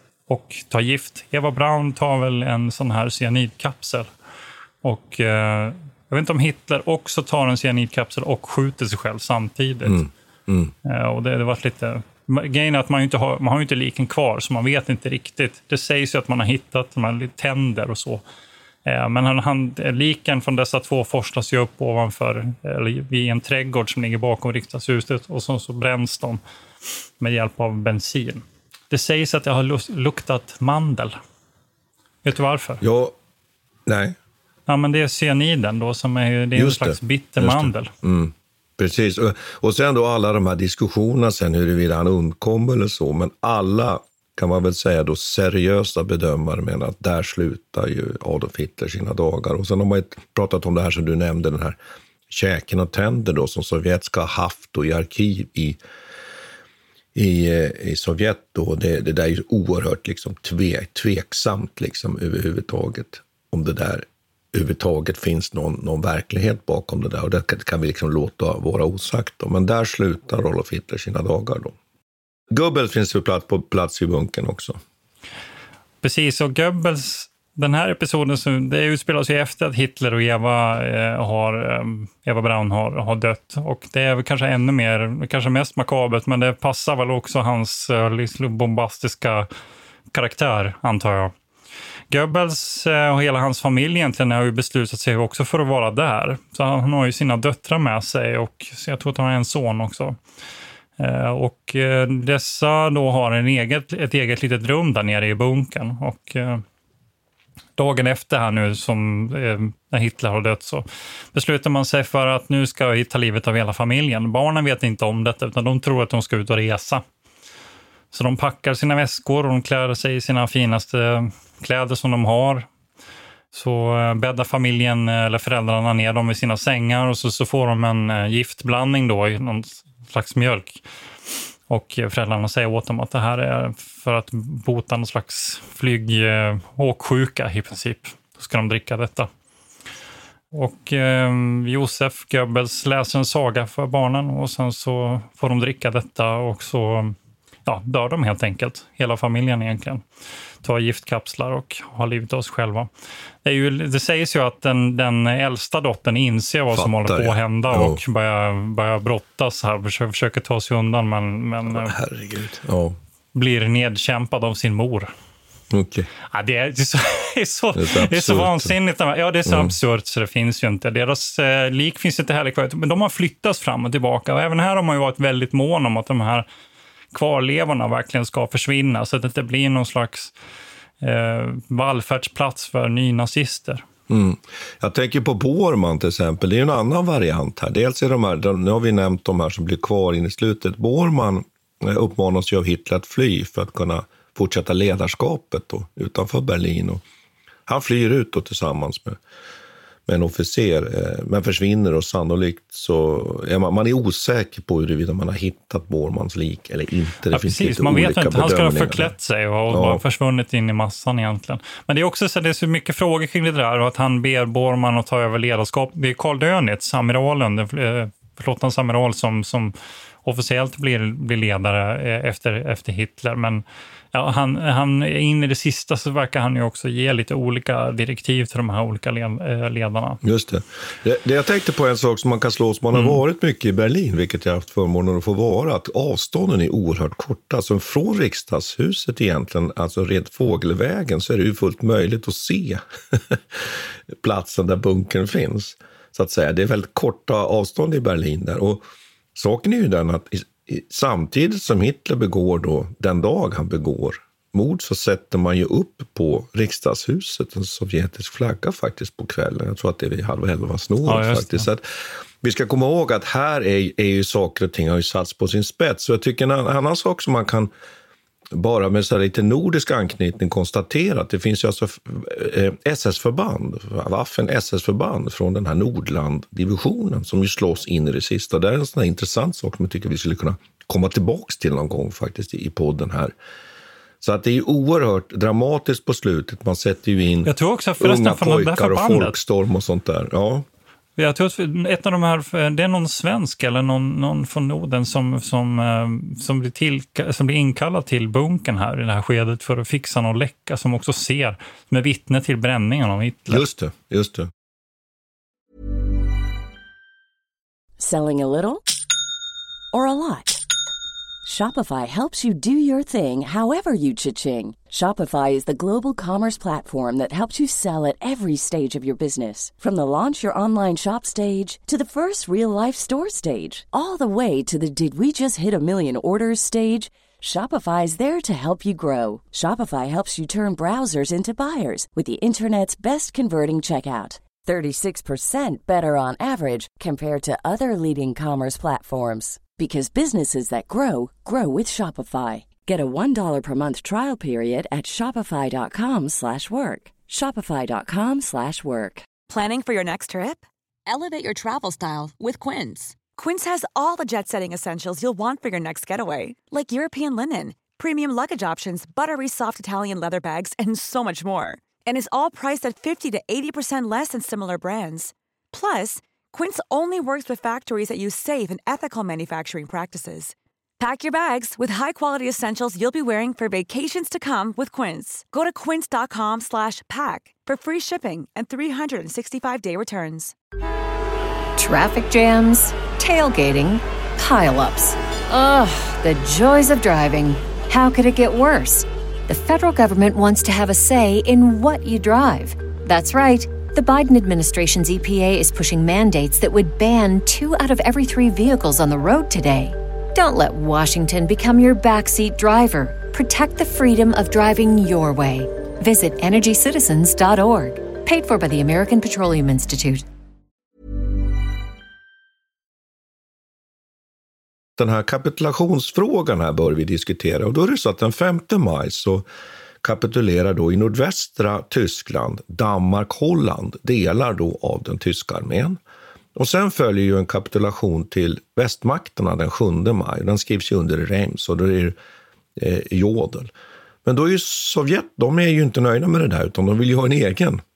och ta gift. Eva Braun tar väl en sån här cyanidkapsel. Och eh, jag vet inte om Hitler också tar en cyanidkapsel och skjuter sig själv samtidigt. Mm. Mm. Och det, det var lite Grejen är att man inte har, man har inte liken kvar, så man vet inte riktigt. Det sägs ju att man har hittat de här tänder och så. Eh, men han, han, liken från dessa två forslas ju upp ovanför, eller vid en trädgård som ligger bakom riksdagshuset och så, så bränns de med hjälp av bensin. Det sägs att det har luktat mandel. Vet du varför? Ja, nej. Ja, men det är cyaniden då, som är, det är en slags bitter mandel. Mm. Precis, och, och sen då alla de här diskussionerna sen huruvida han undkom eller så, men alla kan man väl säga då seriösa bedömare menar att där slutar ju Adolf Hitler sina dagar. Och sen har man pratat om det här som du nämnde, den här käken och tänder då som Sovjet ska ha haft då i arkiv i, i, eh, i Sovjet. Då. Det, det där är ju oerhört liksom tve, tveksamt liksom överhuvudtaget om det där överhuvudtaget finns någon, någon verklighet bakom det där. Och det kan vi liksom låta vara osagt. Då. Men där slutar Rolf Hitler sina dagar. Då. Goebbels finns på plats, på plats i bunkern också. Precis, och Goebbels, den här episoden, som, det utspelar sig efter att Hitler och Eva, eh, har, eh, Eva Braun har, har dött. Och det är väl kanske ännu mer, kanske mest makabert, men det passar väl också hans eh, liksom bombastiska karaktär, antar jag. Goebbels eh, och hela hans familj egentligen har ju beslutat sig också för att vara där. Så han har ju sina döttrar med sig och jag tror att han har en son också. Eh, och eh, dessa då har en eget, ett eget litet rum där nere i bunkern. Och dagen efter här nu, som när Hitler har dött, så beslutar man sig för att nu ska vi ta livet av hela familjen. Barnen vet inte om detta, utan de tror att de ska ut och resa. Så de packar sina väskor och de klär sig i sina finaste kläder som de har. Så eh, bäddar familjen eh, eller föräldrarna ner dem i sina sängar och så, så får de en eh, giftblandning då i någon slags mjölk. Och föräldrarna säger åt dem att det här är för att bota någon slags flygåksjuka i princip. Då ska de dricka detta. Och eh, Josef Goebbels läser en saga för barnen och sen så får de dricka detta och så ja, dör de helt enkelt. Hela familjen egentligen. Tar giftkapslar och har livet av sig själva. Det, ju, det sägs ju att den, den äldsta dottern inser vad Fattar, som håller på att hända ja. och börjar, börjar brottas här. Försöker, försöker ta sig undan men, men oh, ja. blir nedkämpad av sin mor. Okay. Ja, det, är, det, är så, det, är så, det, är det är så vansinnigt. Ja, det är så mm. absurt så det finns ju inte. Deras eh, lik finns inte heller kvar. Men de har flyttats fram och tillbaka. Och även här har man ju varit väldigt mån om att de här kvarlevorna verkligen ska försvinna så att det inte blir någon slags eh, vallfärdsplats för nynazister. Mm. Jag tänker på Borman till exempel, det är en annan variant här. Dels är de här, nu har vi nämnt de här som blir kvar in i slutet. Borman eh, uppmanas ju av Hitler att fly för att kunna fortsätta ledarskapet då, utanför Berlin. Och han flyr ut då tillsammans med med en officer, eh, men försvinner och sannolikt så är man, man är osäker på huruvida man har hittat Bormans lik eller inte. Det ja, precis, man vet inte. Han ska ha förklätt sig och ja. bara försvunnit in i massan egentligen. Men det är också så, det är så mycket frågor kring det där och att han ber Borman att ta över ledarskap. Det är Karl Dönitz, amiralen, eh, flottans amiral som, som officiellt blir, blir ledare eh, efter, efter Hitler. Men ja, han, han, in i det sista så verkar han ju också ge lite olika direktiv till de här olika eh, ledarna. Just det. det. det jag tänkte på en sak som man kan slå som man mm. har varit mycket i Berlin, vilket jag har haft förmånen att få vara, att avstånden är oerhört korta. Alltså från riksdagshuset egentligen, alltså rent fågelvägen, så är det ju fullt möjligt att se platsen där bunkern finns. Så att säga. Det är väldigt korta avstånd i Berlin där. Och saken är ju den att samtidigt som Hitler begår då, den dag han begår mord så sätter man ju upp på riksdagshuset en sovjetisk flagga faktiskt på kvällen. Jag tror att det är vid halv elva snåret ja, faktiskt. Så vi ska komma ihåg att här är, är ju saker och ting har ju satts på sin spets. Så jag tycker en annan sak som man kan bara med så lite nordisk anknytning konstatera att det finns ju alltså eh, SS-förband, Waffen SS-förband från den här Nordland-divisionen som ju slås in i det sista. Det är en sån intressant sak som jag tycker vi skulle kunna komma tillbaks till någon gång faktiskt i podden här. Så att det är oerhört dramatiskt på slutet. Man sätter ju in jag tror också unga pojkar och folkstorm och sånt där. Ja. Jag tror att ett av de här, det är någon svensk eller någon, någon från Norden som, som, eh, som, blir till, som blir inkallad till bunkern här i det här skedet för att fixa någon läcka som också ser, som är vittne till bränningen av Hitler. Just det, just det. Selling a little or a lot? Shopify helps you do your thing however you cha-ching. Shopify is the global commerce platform that helps you sell at every stage of your business. From the launch your online shop stage to the first real life store stage, all the way to the did we just hit a million orders stage. Shopify is there to help you grow. Shopify helps you turn browsers into buyers with the internet's best converting checkout. 36% better on average compared to other leading commerce platforms because businesses that grow grow with Shopify. Get a $1 per month trial period at shopify.com/work. shopify.com/work. Planning for your next trip? Elevate your travel style with Quince. Quince has all the jet-setting essentials you'll want for your next getaway, like European linen, premium luggage options, buttery soft Italian leather bags, and so much more. And is all priced at 50 to 80% less than similar brands. Plus, Quince only works with factories that use safe and ethical manufacturing practices. Pack your bags with high-quality essentials you'll be wearing for vacations to come with Quince. Go to quince.com/pack for free shipping and 365-day returns. Traffic jams, tailgating, pile-ups. Ugh, the joys of driving. How could it get worse? The federal government wants to have a say in what you drive. That's right. The Biden administration's EPA is pushing mandates that would ban two out of every three vehicles on the road today. Don't let Washington become your backseat driver. Protect the freedom of driving your way. Visit EnergyCitizens.org. Paid for by the American Petroleum Institute. Den här kapitulationsfrågan här bör vi diskutera och då är det så att den 5 maj så kapitulerar då i nordvästra Tyskland, Danmark, Holland, delar då av den tyska armén. Och sen följer ju en kapitulation till västmakterna den 7 maj. Den skrivs ju under i Reims och då är det eh, Jodel. Men då är ju Sovjet, de är ju inte nöjda med det där utan de vill ju ha en egen,